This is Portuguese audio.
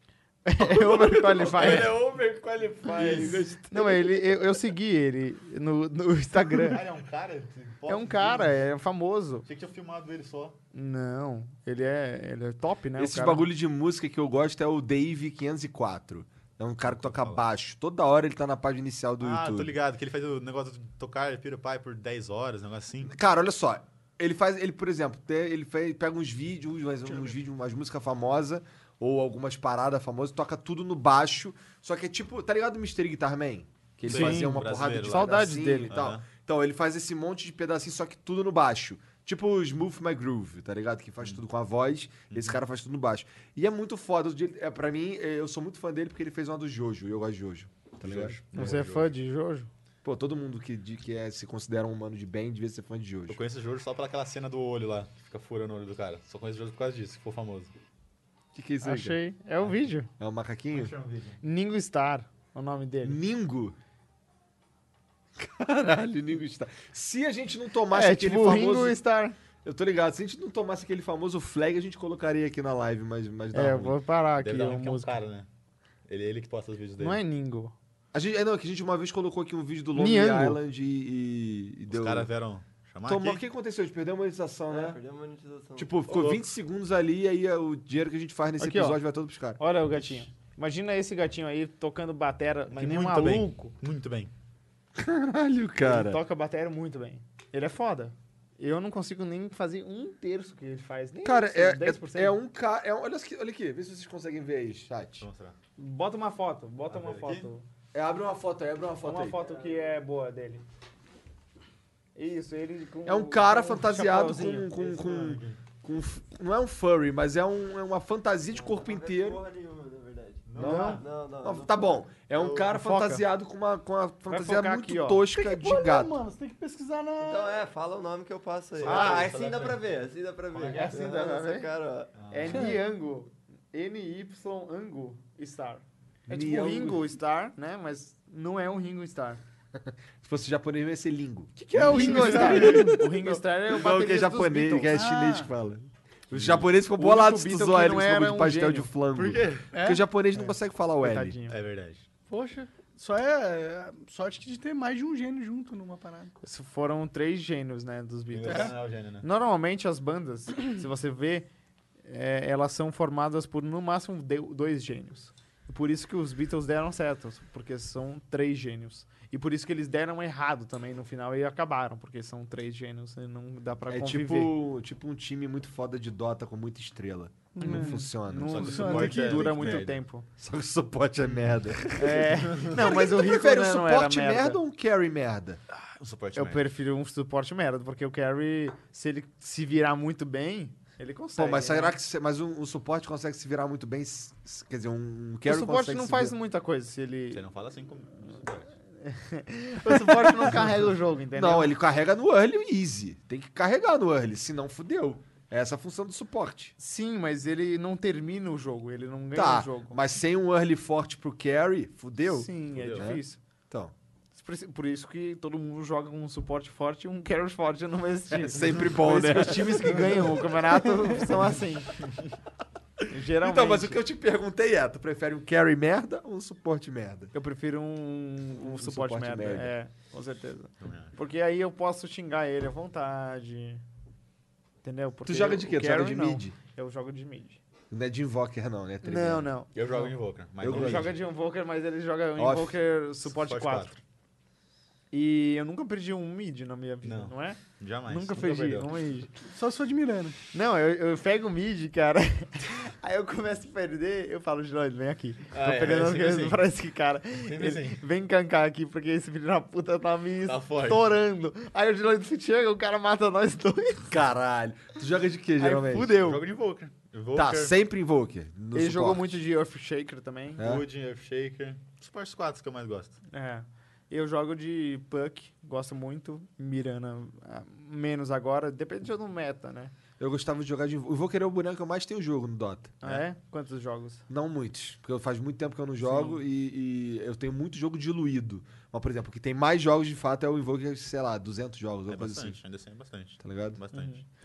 É overqualified. Overqualified. Não, ele, eu, eu segui ele no, no Instagram. Cara, é um cara? Você É um cara, é famoso. Achei que tinha filmado ele só. Não, ele é, ele é top, né? o Esses cara? bagulho de música que eu gosto é o Dave 504. É um cara que Tá toca baixo. Toda hora ele tá na página inicial do ah, YouTube. tô ligado, que ele faz o negócio de tocar Peter Pie por 10 horas, um negócio assim. Cara, olha só. Ele faz, ele, por exemplo, te- ele fe- pega uns vídeos, mas uns vídeos, umas músicas famosas, ou algumas paradas famosas, toca tudo no baixo. Só que é tipo, tá ligado o Mr. Guitar Man? Que ele Sim, fazia uma porrada brasileiro de lá. Saudades pedacinho dele. e tal. Aham. Então, ele faz esse monte de pedacinho, só que tudo no baixo. Tipo o Smooth My Groove, tá ligado? Que Hum. faz tudo com a voz, Uhum. esse cara faz tudo no baixo. E é muito foda. Outro dia ele- É, pra mim, é, eu sou muito fã dele porque ele fez uma do Jojo, e eu gosto de Jojo. Tá ligado? Você é fã de Jojo? Pô, todo mundo que, de- que é- se considera um humano de bem devia ser fã de Jojo. Eu conheço o Jojo só pelaquela cena do olho lá, que fica furando o olho do cara. Só conheço o Jojo por causa disso, que ficou famoso. O que, que é isso aí? cara? Achei. É o vídeo. É um macaquinho? Ningo Star, o nome dele. Ningo? Caralho, Ningo está. Se a gente não tomasse é, aquele tipo o famoso. Ringo Star. Eu tô ligado, se a gente não tomasse aquele famoso flag, a gente colocaria aqui na live, mas, mas dá é, eu ruim. vou parar aqui Deve dar a um, que é um música. cara, né? Ele é ele que posta os vídeos dele. Não é Ningo. A gente, é, não, que a gente uma vez colocou aqui um vídeo do Lonely Niango. Island e, e, e Os deu. caras vieram chamar Tomou- O aqui. que aconteceu? A gente perdeu a monetização, É, né? perdeu a monetização. Tipo, ficou 20 segundos ali e aí é, o dinheiro que a gente faz nesse Aqui, ó. episódio vai todo pros caras. Olha o gatinho. Imagina esse gatinho aí tocando batera, Mas que nem um muito bem. maluco. Muito bem. Caralho, Ele toca batera muito bem. Ele é foda. Eu não consigo nem fazer um terço que ele faz. Nem Cara, isso, é, 10%. é, é um cara. É um- olha, aqui- olha aqui, vê se vocês conseguem ver aí, Deixa eu chat. mostrar. Bota uma foto, bota uma Ah, tá aqui? foto. É, abre uma foto aí, abre uma foto Uma aí. foto que é boa dele. Isso, ele com É um cara com fantasiado com, chapéuzinho. com, com, com f- Não é um furry, mas é, um- é uma fantasia de corpo inteiro. Porra nenhuma, na verdade. Não, não, não. Tá bom. É um cara Foca. fantasiado com uma, com uma fantasia focar muito aqui, ó. tosca Tem que de pôr, gato. mano. Você tem que pesquisar na... Então é, fala o nome que eu passo aí. Ah, Ah, assim dá pra ver, assim dá pra ver. é? Assim dá pra Essa ver? Cara, ó. É Niango. N-Y-Ango Star. É tipo Niango. Ringo Star, né? Mas não é um Ringo Star. Se fosse japonês, ia ser lingo. O que, que é o Ringo Star? Star. o Ringo Star é o Não, que é baterista dos japonês, Beatles. Ah. que é chinês que fala. Os japoneses ficam único bolados se tu Beatle zoar que eles não com era nome de um pastel gênio. de flango. Por quê? É? Porque o japonês não consegue falar o L. Tadinho. É verdade. Poxa, só é sorte de ter mais de um gênio junto numa parada. Isso Foram três gênios, né, dos Beatles. Não é o gênio, né? Normalmente as bandas, se você vê, é, elas são formadas por no máximo de- dois gênios. E Por isso que os Beatles deram certo, porque são três gênios. E por isso que eles deram errado também no final e acabaram, porque são três gênios e não dá pra É conviver. tipo, tipo um time muito foda de Dota com muita estrela. Não funciona. Hum. Não, Só, que que, não suporte é- dura tem que muito ter. tempo. só que o suporte é merda. É, não, mas o tu Rico prefere né, um não era suporte merda. merda. ou um carry merda? O suporte Eu né? médio. prefiro um suporte merda, porque o Carry, se ele se virar muito bem, ele consegue. Pô, mas né? será que cê- mas um, um suporte consegue se virar muito bem? s- s- Quer dizer, um carry o suporte consegue não se faz vir- muita coisa se ele. Você não fala assim como. O suporte não carrega o jogo, entendeu? Não, ele carrega no early easy. Tem que carregar no early, senão fudeu. É essa a função do suporte. Sim, mas ele não termina o jogo, ele não ganha tá, o jogo. mas sem um early forte pro carry, fudeu? Sim, é Fudeu, né? difícil. Então, Por- Por isso que todo mundo joga um suporte forte e um carry forte no mesmo time. é sempre bom, Por isso né? que os times que ganham o campeonato são assim. Geralmente. Então, mas o que eu te perguntei é, tu prefere um carry merda ou um suporte merda? Eu prefiro um, um suporte, suporte merda. merda. É, com certeza. Porque aí eu posso xingar ele à vontade. Entendeu? Porque tu joga de o quê? Tu joga carry, de não. mid? Eu jogo de mid. Não é de invoker, não, né? Tremendo. Não, não. Eu jogo Não. Invoker. Mas Eu não gosto. Ele mid. joga de Invoker, mas ele joga Off. Invoker suporte, Suporte 4. quatro. E eu nunca perdi um mid na minha vida, não, Não. é? Jamais. nunca perdi perdeu. um mid. Só se for de Miranda. Não, eu, eu pego o mid, cara. aí eu começo a perder, eu falo, Giloide, vem aqui. Ah, Tô é, perdendo é as sempre coisas assim. pra esse cara. Sempre Ele, assim. Vem cancar aqui, porque esse filho da puta tá me Tá forte. estourando. Aí o Giloide se chega, o cara mata nós dois. Caralho. Tu joga de quê, Aí geralmente? Eu fudeu. jogo de Invoker. Invoker. Tá, sempre invoker. no Ele jogou suporte. muito de Earthshaker também. É? Wood, Earthshaker. Suportes 4 que eu mais gosto. É. Eu jogo de Puck, gosto muito. Mirana, ah, menos agora. Depende do meta, né? Eu gostava de jogar de invoker. Invoker é o boneco que eu mais tenho jogo no Dota. Ah, é? Quantos jogos? Não muitos, porque faz muito tempo que eu não jogo e, e eu tenho muito jogo diluído. Mas, por exemplo, o que tem mais jogos de fato é o Invoker, sei lá, 200 jogos, É alguma coisa assim. bastante, ainda assim é bastante. Tá ligado? Bastante.